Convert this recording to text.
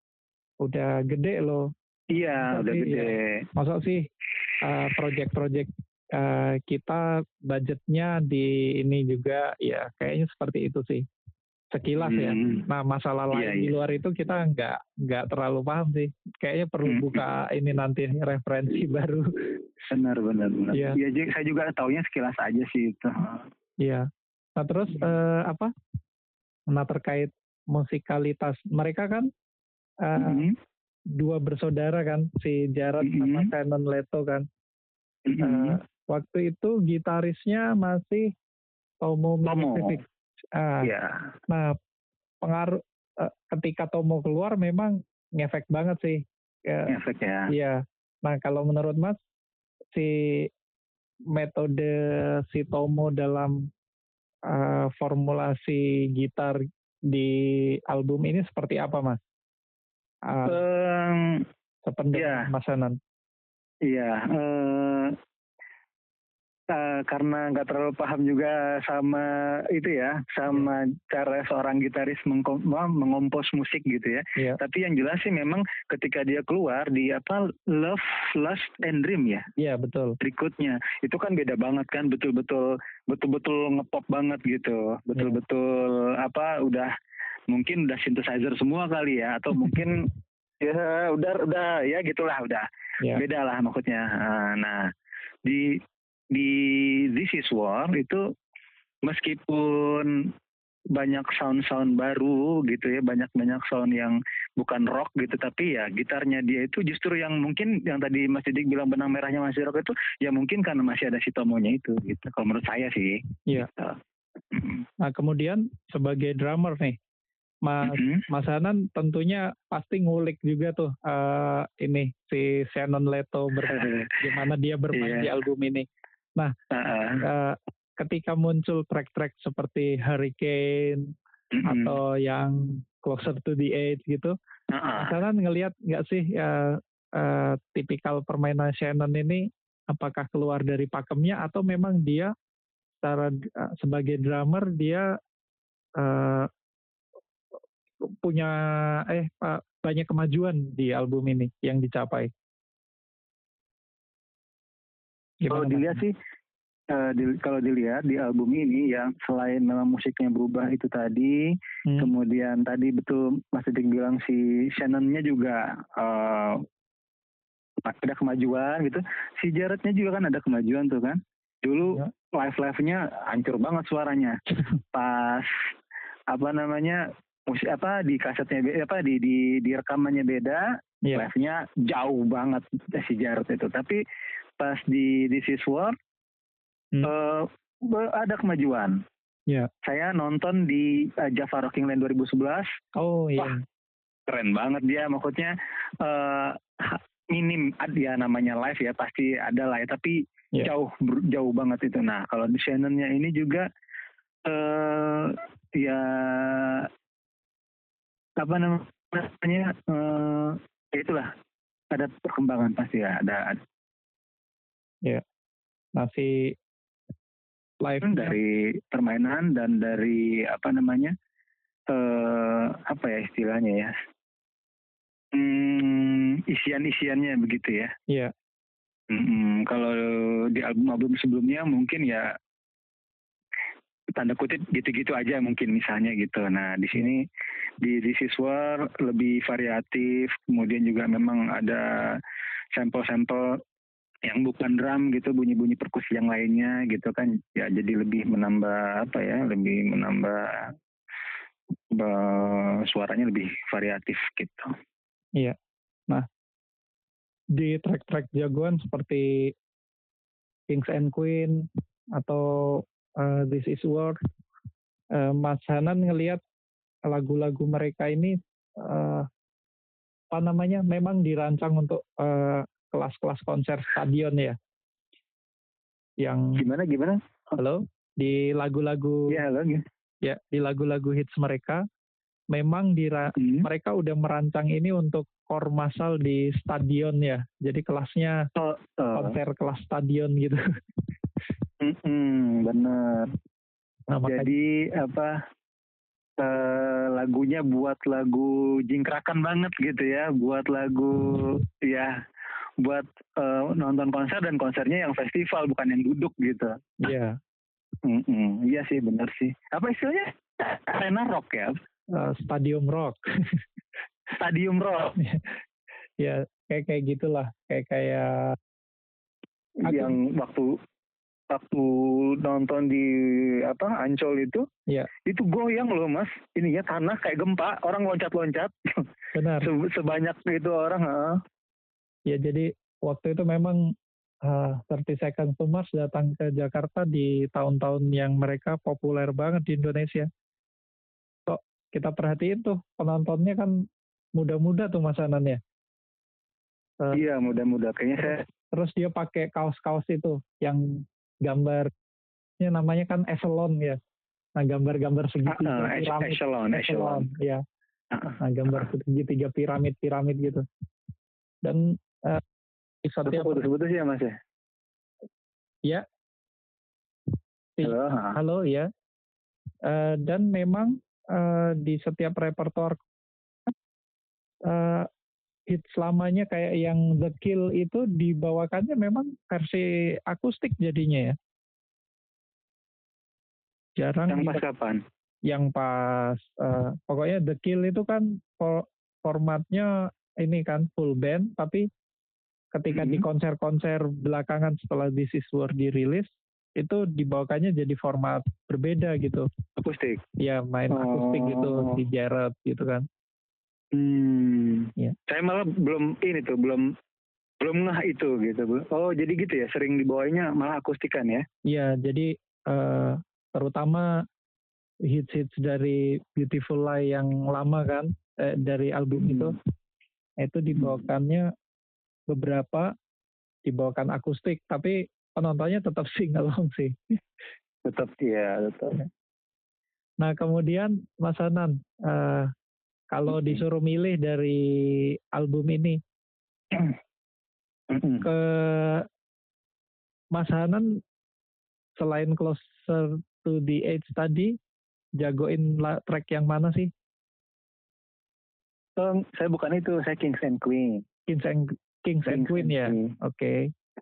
udah gede loh. Iya, masa udah sih, gede. Ya, masa sih uh, project-project uh, kita budgetnya di ini juga ya kayaknya seperti itu sih sekilas ya. hmm. ya. Nah masalah lain iya, di iya. luar itu kita nggak nggak terlalu paham sih. Kayaknya perlu hmm. buka ini nanti referensi baru. Benar benar benar. Iya. Ya, saya juga taunya sekilas aja sih itu. Iya. Nah terus uh, apa? Nah terkait musikalitas mereka kan uh, hmm. dua bersaudara kan si Jarod hmm. sama Canon Leto kan. Hmm. Uh, waktu itu gitarisnya masih Tomo Pacific Uh, yeah. Nah, pengaruh uh, ketika Tomo keluar memang ngefek banget sih. Uh, ngefek ya. Iya. Nah, kalau menurut Mas si metode si Tomo dalam uh, formulasi gitar di album ini seperti apa, Mas? Uh, um, sependapat yeah. Mas Hanan. Iya, uh, uh, karena nggak terlalu paham juga sama itu ya, sama yeah. cara seorang gitaris mengkom mengompos musik gitu ya. Yeah. Tapi yang jelas sih memang ketika dia keluar di apa Love, Lust and Dream ya. Iya yeah, betul. Berikutnya itu kan beda banget kan, betul-betul betul-betul ngepop banget gitu, betul-betul yeah. apa udah mungkin udah synthesizer semua kali ya, atau mungkin ya udah udah ya gitulah udah yeah. beda lah maksudnya. Nah di di This Is War itu meskipun banyak sound-sound baru gitu ya banyak-banyak sound yang bukan rock gitu tapi ya gitarnya dia itu justru yang mungkin yang tadi Mas Didik bilang benang merahnya masih rock itu ya mungkin karena masih ada si Tomonya itu gitu kalau menurut saya sih iya gitu. nah kemudian sebagai drummer nih Mas mm-hmm. Mas Hanan tentunya pasti ngulik juga tuh uh, ini si Shannon Leto bermain gimana dia bermain yeah. di album ini Nah, uh-uh. uh, ketika muncul track-track seperti Hurricane mm-hmm. atau yang Closer to the Edge gitu, uh-uh. kalian ngelihat nggak sih uh, uh, tipikal permainan Shannon ini apakah keluar dari pakemnya atau memang dia secara uh, sebagai drummer dia uh, punya eh uh, banyak kemajuan di album ini yang dicapai. Gimana kalau dilihat sih uh, di, kalau dilihat di album ini ya selain memang musiknya berubah itu tadi, hmm. kemudian tadi betul Mas Didik bilang si Shannonnya juga uh, ada kemajuan gitu. Si Jarednya juga kan ada kemajuan tuh kan. Dulu ya. live live-nya hancur banget suaranya. Pas apa namanya musik apa di kasetnya apa di di di rekamannya beda, yeah. live-nya jauh banget si Jared itu. Tapi pas di This Is War hmm. uh, ada kemajuan. Yeah. Saya nonton di uh, Java Rocking Land 2011. Oh iya. Yeah. keren banget dia maksudnya uh, minim ya namanya live ya pasti ada lah ya tapi yeah. jauh jauh banget itu. Nah, kalau di Shannonnya ini juga uh, ya apa namanya uh, itulah ada perkembangan pasti ya ada, ada. Ya masih live dari permainan dan dari apa namanya uh, apa ya istilahnya ya hmm, isian-isiannya begitu ya. Iya. Hmm, kalau di album-album sebelumnya mungkin ya tanda kutip gitu-gitu aja mungkin misalnya gitu. Nah di sini di This Is War lebih variatif, kemudian juga memang ada sampel-sampel yang bukan drum gitu bunyi-bunyi perkusi yang lainnya gitu kan ya jadi lebih menambah apa ya lebih menambah suaranya lebih variatif gitu. Iya. Nah di track-track jagoan seperti Kings and Queen atau uh, This Is War, uh, Mas Hanan ngelihat lagu-lagu mereka ini uh, apa namanya memang dirancang untuk kelas kelas-kelas konser stadion ya. Yang gimana gimana? Halo, di lagu-lagu ya, halo, ya. di lagu-lagu hits mereka memang dira hmm. mereka udah merancang ini untuk core masal di stadion ya. Jadi kelasnya oh, oh. konser kelas stadion gitu. Hmm, bener. Nah, Jadi apa uh, lagunya buat lagu jingkrakan banget gitu ya, buat lagu ya buat uh, nonton konser dan konsernya yang festival bukan yang duduk gitu. Iya. Yeah. Mm iya sih benar sih. Apa istilahnya? Arena rock ya? Uh, stadium rock. stadium rock. ya kayak kayak gitulah, kayak kayak yang waktu waktu nonton di apa Ancol itu, ya. itu goyang loh mas. Ininya tanah kayak gempa, orang loncat-loncat. Benar. Se sebanyak itu orang. Ha. Ya jadi waktu itu memang uh, 30 Seconds to Mars datang ke Jakarta di tahun-tahun yang mereka populer banget di Indonesia. Kok kita perhatiin tuh penontonnya kan muda-muda tuh Mas Anan ya. Uh, iya muda-muda kayaknya saya. Terus dia pakai kaos-kaos itu yang gambarnya namanya kan echelon ya. Nah, gambar-gambar segitiga uh, piramid. Echelon, echelon. Ya. Nah, gambar segitiga piramid-piramid gitu. Dan uh, di setiap putus-putus ya Mas ya? Ya. Halo, halo ya. Uh, dan memang uh, di setiap repertoar uh, hit selamanya kayak yang The Kill itu dibawakannya memang versi akustik jadinya ya. Jarang yang pas kapan? Yang pas uh, pokoknya The Kill itu kan formatnya ini kan full band tapi ketika hmm. di konser-konser belakangan setelah This Is War dirilis itu dibawakannya jadi format berbeda gitu. Akustik. Ya main oh. akustik gitu di Jared gitu kan. Hmm. Ya. Saya malah belum ini tuh belum belum ngah itu gitu. Oh jadi gitu ya sering dibawanya malah akustikan ya? Iya jadi uh, terutama hits-hits dari Beautiful Lie yang lama kan eh, dari album hmm. itu itu dibawakannya beberapa dibawakan akustik tapi penontonnya tetap sing along sih. Tetap ya tetap. Nah kemudian Mas Anan uh, kalau disuruh milih dari album ini ke Mas Hanan selain Closer to the Edge tadi jagoin track yang mana sih? Um, saya bukan itu, saya Kings and Queen. Kings and Kings, Kings and Queen ya. Oke. Okay.